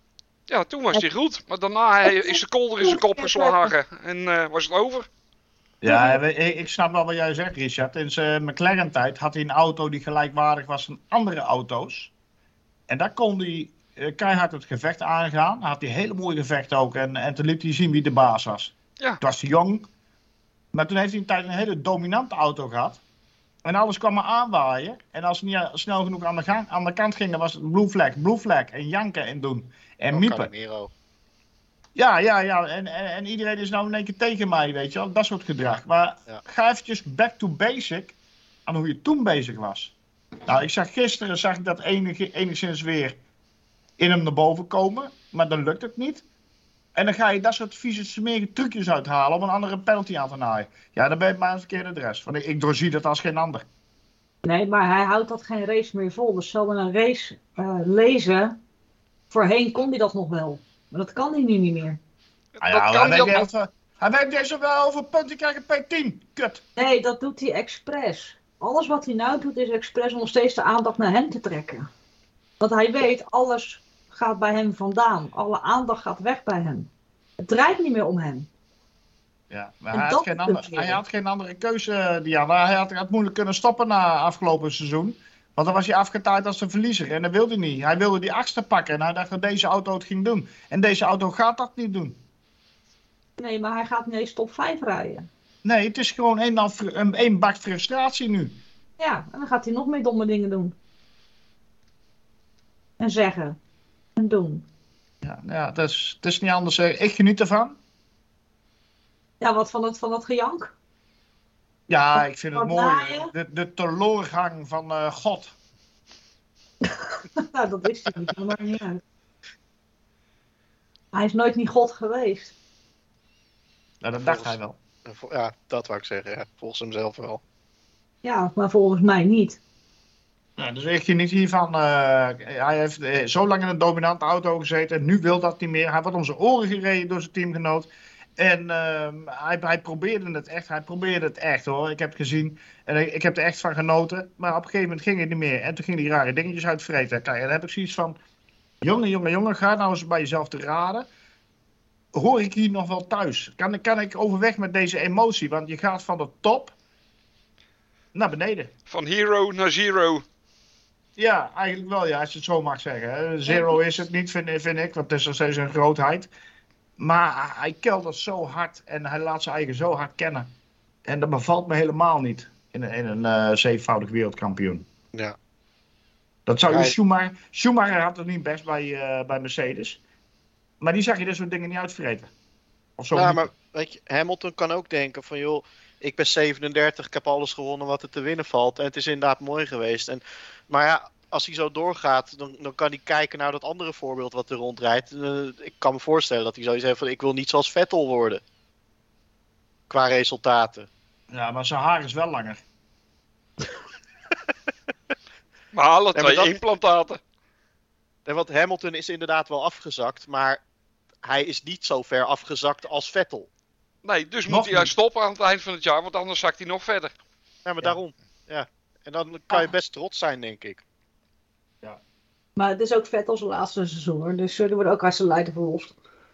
Ja, toen was hij goed. Maar daarna hij, is de kolder in zijn kop geslagen. En eh, was het over. Ja, ik, ik snap wel wat jij zegt, Richard. In zijn McLaren-tijd had hij een auto die gelijkwaardig was aan andere auto's. En daar kon hij eh, keihard het gevecht aangaan. Had hij hele mooie gevechten ook. En, en toen liet hij zien wie de baas was. Ja. Toen was hij jong. Maar toen heeft hij een tijd een hele dominante auto gehad. En alles kwam maar aanwaaien. En als ze niet eh, snel genoeg aan de, gang, aan de kant gingen, was het blue flag, blue flag. En janken en doen. En Ook miepen. Calimero. Ja, ja, ja. En, en, en iedereen is nou in één keer tegen mij, weet je wel. Dat soort gedrag. Maar Ja. ga eventjes back to basic aan hoe je toen bezig was. Nou, ik zag gisteren zag ik dat enig, enigszins weer in hem naar boven komen. Maar dan lukt het niet. En dan ga je dat soort vieze smerige trucjes uithalen om een andere penalty aan te naaien. Ja, dan ben je maar een verkeerde adres. Want ik, ik doorzie dat als geen ander. Nee, maar hij houdt dat geen race meer vol. Dus zal we een race eh, lezen. Voorheen kon hij dat nog wel. Maar dat kan hij nu niet meer. Dat ja, kan hij, niet weet hij deze wel over punten krijgen P10. Kut. Nee, dat doet hij expres. Alles wat hij nou doet is expres om nog steeds de aandacht naar hem te trekken. Want hij weet, alles gaat bij hem vandaan. Alle aandacht gaat weg bij hem. Het draait niet meer om hem. Ja, maar hij had, geen is ander, het weer. hij had geen andere keuze, Diana. Hij had, had moeilijk kunnen stoppen na afgelopen seizoen. Want dan was hij afgetaaid als een verliezer. En dat wilde hij niet. Hij wilde die achtste pakken. En hij dacht dat deze auto het ging doen. En deze auto gaat dat niet doen. Nee, maar hij gaat niet eens top 5 rijden. Nee, het is gewoon één, bak frustratie nu. Ja, en dan gaat hij nog meer domme dingen doen. En zeggen. En doen. Ja, ja dat, is, het is niet anders. Ik geniet ervan. Ja, wat van het, van dat gejank? Ja, ik vind het mooi. De, de teloorgang van eh, God. nou, dat wist ik niet. Maakt niet uit. Hij is nooit niet God geweest. Ja, dat dacht hij wel. Ja, dat wou ik zeggen. Ja. Volgens hem zelf wel. Ja, maar volgens mij niet. Ja, dus ik geniet hiervan. eh, hij heeft eh, zo lang in een dominante auto gezeten. En nu wil dat niet meer. Hij wordt om zijn oren gereden door zijn teamgenoot. En ehm, hij, hij probeerde het echt. Hij probeerde het echt hoor. Ik heb het gezien. En ik, ik heb er echt van genoten. Maar op een gegeven moment ging het niet meer. En toen ging hij rare dingetjes uitvreten. Kijk, en dan heb ik zoiets van. Jongen, jongen, jongen. Ga nou eens bij jezelf te raden. Hoor ik hier nog wel thuis? Kan, kan ik overweg met deze emotie? Want je gaat van de top naar beneden. Van hero naar zero. Ja, eigenlijk wel, ja, als je het zo mag zeggen. Zero is het niet, vind, vind ik, want het is nog steeds een grootheid. Maar hij keldert zo hard en hij laat zijn eigen zo hard kennen. En dat bevalt me helemaal niet in, een- in een eh, zevenvoudig wereldkampioen. Ja. Dat zou je Schumacher... Schumacher had het niet best bij, eh, bij Mercedes. Maar die zag je dit soort dingen niet uitvreten. Of zo Ja, niet. maar weet je, Hamilton kan ook denken van joh, ik ben 37, ik heb alles gewonnen wat er te winnen valt. En het is inderdaad mooi geweest. En, maar ja, als hij zo doorgaat, dan, dan kan hij kijken naar dat andere voorbeeld wat er rondrijdt. Eh, ik kan me voorstellen dat hij zoiets heeft van ik wil niet zoals Vettel worden. Qua resultaten. Ja, maar zijn haar is wel langer. Maar alle twee dat- implantaten. En want Hamilton is inderdaad wel afgezakt, maar hij is niet zo ver afgezakt als Vettel. Nee, dus Nog moet hij niet. uit stoppen aan het eind van het jaar, want anders zakt hij nog verder. Ja, maar Ja. daarom. Ja. En dan kan je Ah. best trots zijn, denk ik. Maar het is ook vet als laatste seizoen hoor. Dus die worden ook zijn lijden verlost.